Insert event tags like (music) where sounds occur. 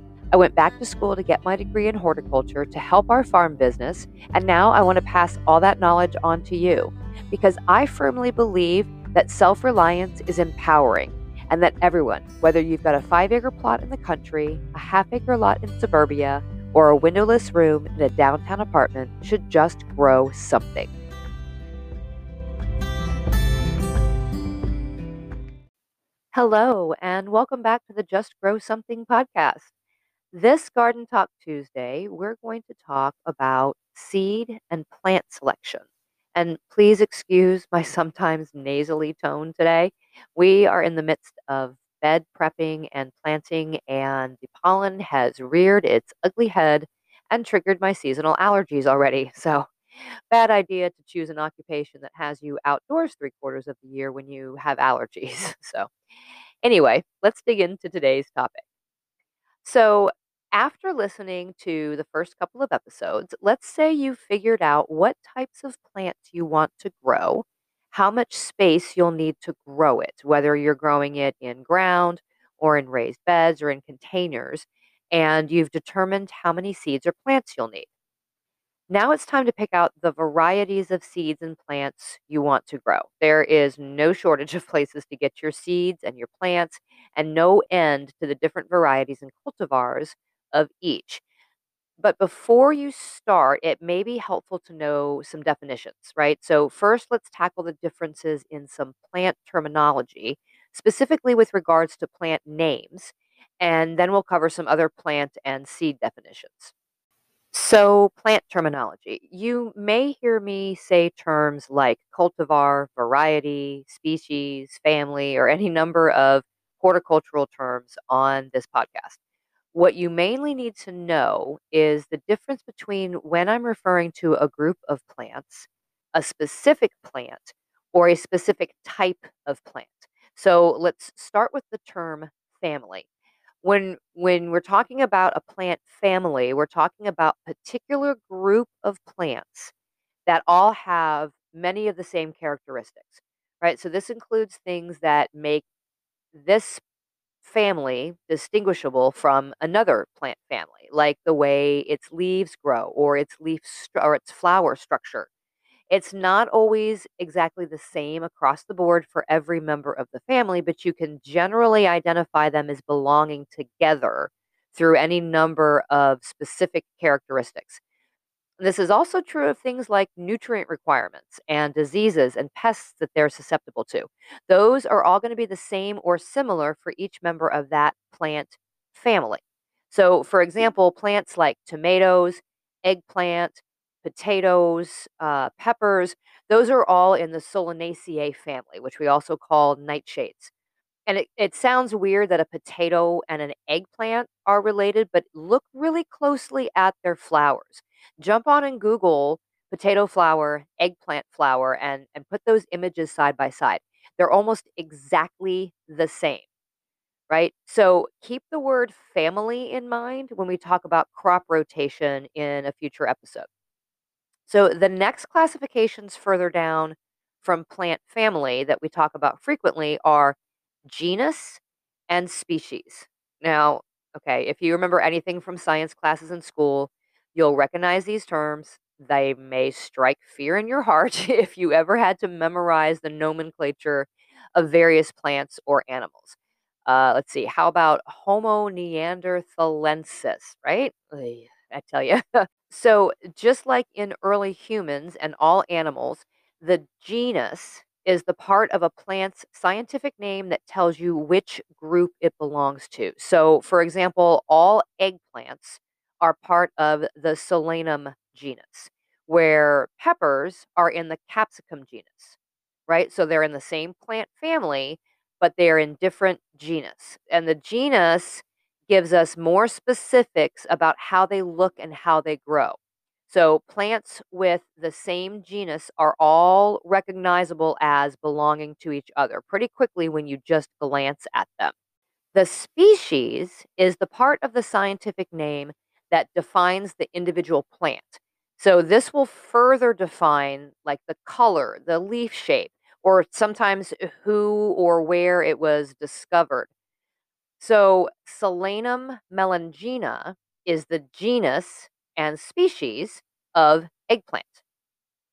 I went back to school to get my degree in horticulture to help our farm business, and now I want to pass all that knowledge on to you because I firmly believe that self reliance is empowering and that everyone, whether you've got a five acre plot in the country, a half acre lot in suburbia, or a windowless room in a downtown apartment should just grow something. Hello, and welcome back to the Just Grow Something podcast. This Garden Talk Tuesday, we're going to talk about seed and plant selection. And please excuse my (laughs) sometimes nasally tone today. We are in the midst of bed prepping and planting, and the pollen has reared its ugly head and triggered my seasonal allergies already. (laughs) So, bad idea to choose an occupation that has you outdoors three quarters of the year when you have allergies. (laughs) So, anyway, let's dig into today's topic. So, after listening to the first couple of episodes, let's say you figured out what types of plants you want to grow how much space you'll need to grow it, whether you're growing it in ground or in raised beds or in containers, and you've determined how many seeds or plants you'll need. Now it's time to pick out the varieties of seeds and plants you want to grow. There is no shortage of (laughs) places to get your seeds and your plants, and no end to the different varieties and cultivars of each. But before you start, it may be helpful to know some definitions, right? So, first, let's tackle the differences in some plant terminology, specifically with regards to plant names, and then we'll cover some other plant and seed definitions. So, plant terminology. You may hear me say terms like cultivar, variety, species, family, or any number of horticultural terms on this podcast. What you mainly need to know is the difference between when I'm referring to a group of plants, a specific plant, or a specific type of plant. So let's start with the term family. When when we're talking about a plant family, we're talking about a particular group of plants that all have many of the same characteristics, right? So this includes things that make this family distinguishable from another plant family, like the way its leaves grow or its leaf or its flower structure. It's not always exactly the same across the board for every member of the family, but you can generally identify them as belonging together through any number of specific characteristics. This is also true of things like nutrient requirements and diseases and pests that they're susceptible to. Those are all going to be the same or similar for each member of that plant family. So, for example, plants like tomatoes, eggplant, potatoes, uh, peppers, those are all in the Solanaceae family, which we also call nightshades. And it, it sounds weird that a potato and an eggplant are related, but look really closely at their flowers. Jump on and Google potato flower, eggplant flower, and, and put those images side by side. They're almost exactly the same, right? So keep the word family in mind when we talk about crop rotation in a future episode. So the next classifications further down from plant family that we talk about frequently are genus and species. Now, okay, if you remember anything from science classes in school, you'll recognize these terms. They may strike fear in your heart (laughs) if you ever had to memorize the nomenclature of various plants or animals. Uh, let's see, how about Homo neanderthalensis, right? I tell you. (laughs) so, just like in early humans and all animals, the genus is the part of a plant's scientific name that tells you which group it belongs to. So, for example, all eggplants are part of the Solanum genus, where peppers are in the capsicum genus, right? So they're in the same plant family, but they're in different genus. And the genus gives us more specifics about how they look and how they grow. So, plants with the same genus are all recognizable as belonging to each other pretty quickly when you just glance at them. The species is the part of the scientific name that defines the individual plant. So this will further define like the color, the leaf shape, or sometimes who or where it was discovered. So Solanum melongena is the genus and species of eggplant.